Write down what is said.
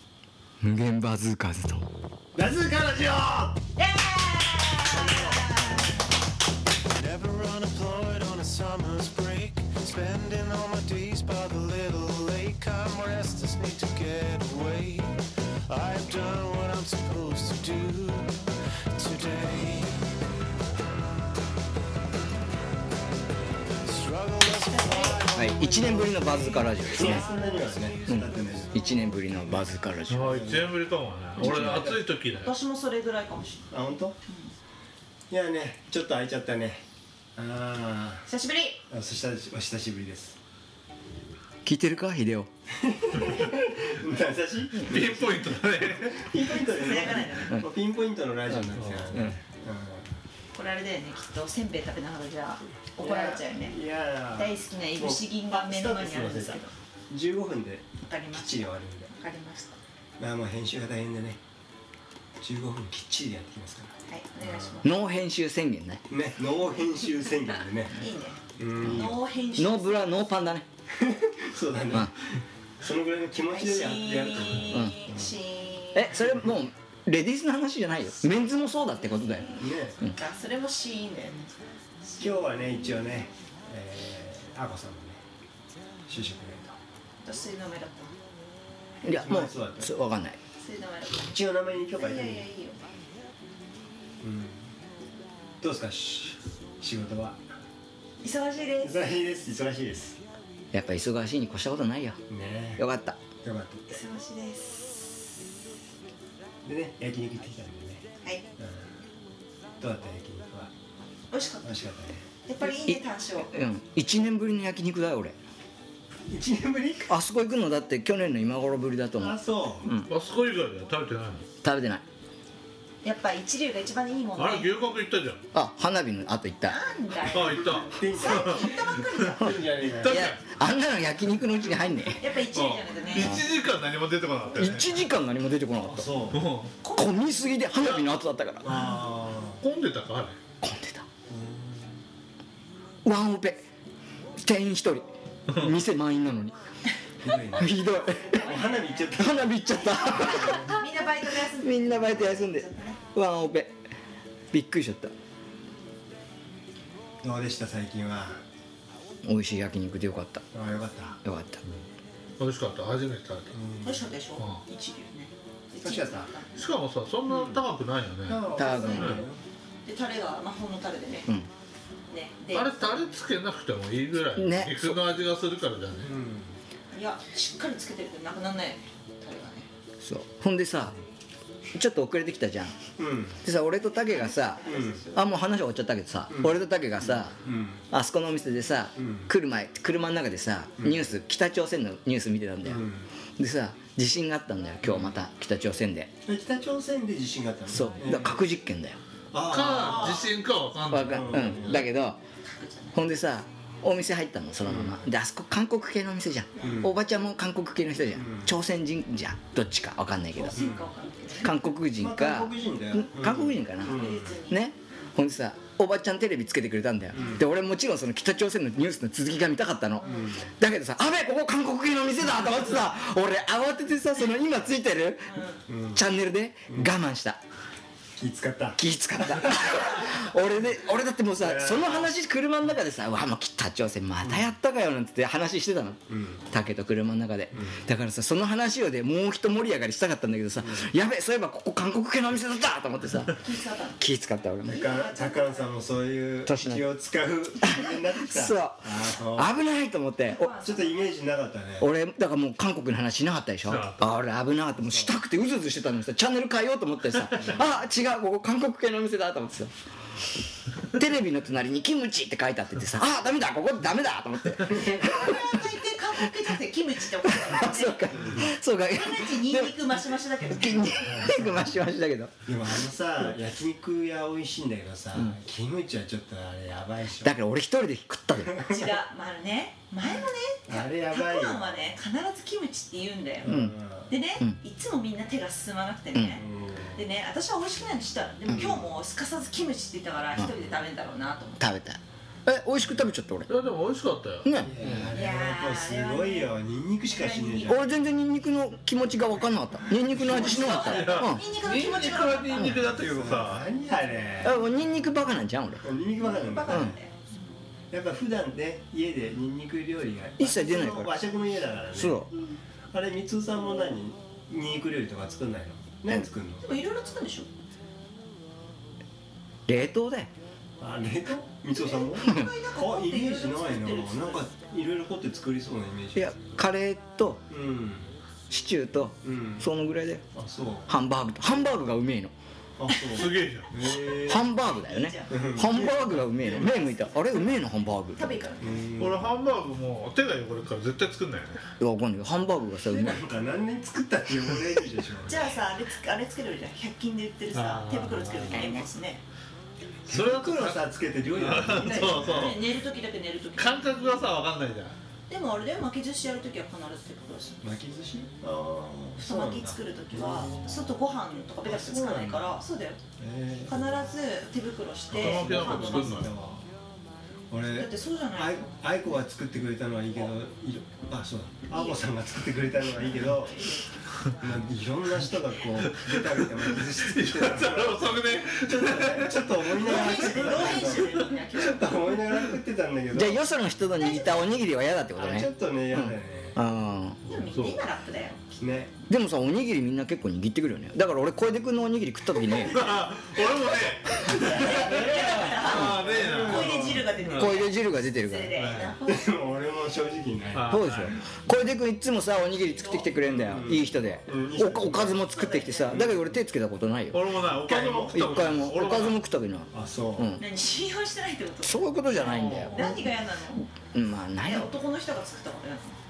無限バズーカーズとバズーカラジオ Never unemployed on a summer's break. Spending all my days by the little lake. I'm restless, need to get away. I've done what I'm supposed to do today. Struggle as a fly. はい1年ぶりのバズーカラジオですねそんなにはね、だってね1年ぶりのバズーカラジオあ1年ぶりかもね俺暑い時だよ私もそれぐらいかもしれないあ本当、いやねちょっと空いちゃったねあ久しぶりーあそしたらお久しぶりです聞いてるかヒデオ優しいピンポイントだねピンポイントでそれがないねのねもうピンポイントのラジオなんですよ、うんこれあれだよねきっとおせんべい食べながらじゃあ怒られちゃうよねいやー大好きないぶし銀が目の前にあるんですけどもわう15分でかりまきっしちたり終わるんでわかりましたまあまあ編集が大変でね15分きっちりやってきますかはいお願いしまノー編集宣言ねらねノー編集宣言でねすいいねうんノー編集ノーブラノーパンだねそうだね、うんそのぐらいの気持ちでややると思ううんシーンえそれもうレディースの話じゃないよメンズもそうだってことだよね今あそれもシーンだよね日はね一応ねえー、あこさんのね就職イベント私水の目だっいやもうそうだねそうわかんないた水の目だっ一応名前に許可たいいてやもいいやいいいようんどうですかし仕事は忙しいです忙しいです忙しいですやっぱ忙しいに越したことないよねえよかったよかった忙しいですでね焼肉行ってきたんでね、はいうん、どうだった焼肉は美味しかった美味しかったねやっぱりいいね単勝うん1年ぶりの焼肉だよ俺1年ぶりあそこ行くのだって去年の今頃ぶりだと思あうそう、あそこ以外では食べてないの食べてないやっぱ一流が一番いいもんねあれ牛角行ったじゃんあ花火の後行ったなんだよあ行った店員さん言言ったばっってかりだよんじゃねえか確いかやあんなの焼肉のうちに入んねやっぱ一流じゃないとにね1時間何も出てこなかったえよね1時間何も出てこなかあっ たそううん混みすぎで花火の後だったからあ混んでたかあれ混んでたワンオペ店員1人店満員なのにーひど いねひどいお花火行っちゃった花火行っちゃったみんなバイトで休んでみんなバイト休んでワンオペびっくりしちゃったどうでした最近は美味しい焼肉でよかったああよかったよかった美味しかった初めて食べ美味しかったでしょう一流ね美味しかったたしかもさそんな高くないよね多分でタレが魔法のタレでねうんねであれタレつけなくてもいいぐらいね肉の味がするからじゃねうんいやしっかりつけてるとなくならないよねタレがねそうほんでさちょっと遅れてきたじゃんうんでさ俺とタケがさあもう話終わっちゃったけどさ、俺とタケがさ、うんあそこのお店でさ、うん来る前車の中でさニュース北朝鮮のニュース見てたんだよ、うんでさ地震があったんだよ今日また北朝鮮で、うん北朝鮮で地震があったのそうだから核実験だよ、あか自信かわかんなわいかんうんうん、だけどほんでさお店入ったのそのまま、であそこ韓国系のお店じゃん、うんおばちゃんも韓国系の人じゃん、うん朝鮮人じゃんどっちかわかんないけど、どうするかわかんないけど韓国人まあか、韓国人だよんうん韓国人かな、うん別にねほんでさおばちゃんテレビつけてくれたんだよ、で俺もちろんその北朝鮮のニュースの続きが見たかったの、だけどさ「あべここ韓国系の店だ!」と思ってさ俺慌ててさその今ついてる、チャンネルで我慢した気使った気使った俺で俺だってもうさその話車の中でさ「わもう北朝鮮またやったかよ」なんてって話してたの、竹と車の中で、だからさその話をでもう一盛り上がりしたかったんだけどさ「やべそういえばここ韓国系のお店だった!」と思ってさ気使ったの気使った俺も高高野さんもそういう年な気を使う人間になってきたそうあそう危ないと思っておちょっとイメージなかったね俺だからもう韓国の話しなかったでしょなかっあ俺危なかったもうしたくてうずうずしてたのにさチャンネル変えようと思って さあ違うここ韓国系のお店だと思ってさテレビの隣に「キムチ」って書いてあっててさあダメだここダメだと思って 大抵韓国系だってキムチって怒ってたもんねそうかそうかキムチニンニクマシマシだけど筋肉マシマシだけどでもあのさ焼肉屋美味しいんだけどさキムチはちょっとあれやばいっしょだから俺一人で食ったのよ違う、まあね、前もね、あれやばいよタコマンはね、必ずキムチって言うんだよ。うんでね、いつもみんな手が進まなくてね、でね、私は美味しくないの知ったのでも今日もすかさずキムチって言ったから一人で食べんだろうなと思って。食べたえ美味しく食べちゃった俺いやでも美味しかったよねいやあれはすごいよニンニクしかしねえじゃん俺全然ニンニクの気持ちが分かんなかったニンニクの味しなかったうんニンニクのニ気ン持ニちクが分はかんニンニクだったけどさ何あれあもうニンニクバカなんじゃん俺ニンニクばっかなんバだカなんだよやっぱ普段ね家でニンニク料理が一切出ないから和食の家だからねそうあれ三つさんも何ニンニク料理とか作んないの何作んのでもいろいろ作るんでしょ冷凍だよあ冷凍三つさんもあイメージないななんかいろいろ凝って作りそうなイメージいやカレーとうんシチューとうんそのぐらいだよあそうハンバーグとハンバーグがうめえのあそすうげえじゃんへえハンバーグだよねハンバーグがうめえの目向いたあれうめえのハンバーグ食べに行かない俺ハンバーグもう手が汚れるから絶対作んないよねいやわかんないけどハンバーグがさうまいなんか何年作ったって汚れるでしょ じゃあさあれつあれつけるよりじゃん100均で売ってるさあー手袋つける時ないもんですねそれだと袋さつけて料理は できないそうそうね寝る時だけ寝る時感覚がさ分かんないじゃんでもあれだよ巻き寿司やる時は必ず手袋し巻き寿司ああ太巻き作る時は外ご飯とかベタベタつかないからそうだよえ必ず手袋して太巻きなんご飯か作のん中のだわ俺だってそうじゃなあいいあいこが作ってくれたのはいいけどいろあそうだあこさんが作ってくれたのはいいけどまあいろんな人がこう出たりとか巻き寿司作ってた遅くねのちょっと思いながら作ってたん老だ編けど集で老編集ちょっと思いながら作ってたんだけどじゃあよその人の握ったおにぎりは嫌だってことあちょねっとね嫌だね、うんでもみんな今ラップだよねでもさおにぎりみんな結構握ってくるよねだから俺小出君のおにぎり食った時ね俺もねああねえなこれで汁が出てくる小出汁が出てるそかられででも俺も正直ねあそうですよ小出君いつもさおにぎり作ってきてくれんだよいい人でうんいい人おかおかずも作ってきてさだけど俺手つけたことないよ俺もないおかずも食った一ことな回いも俺おかずもない食った時ないあそう、うん何信用してないってことそういうことじゃないんだよ何が嫌なのうんまあないえよ男の人が作ったことやなの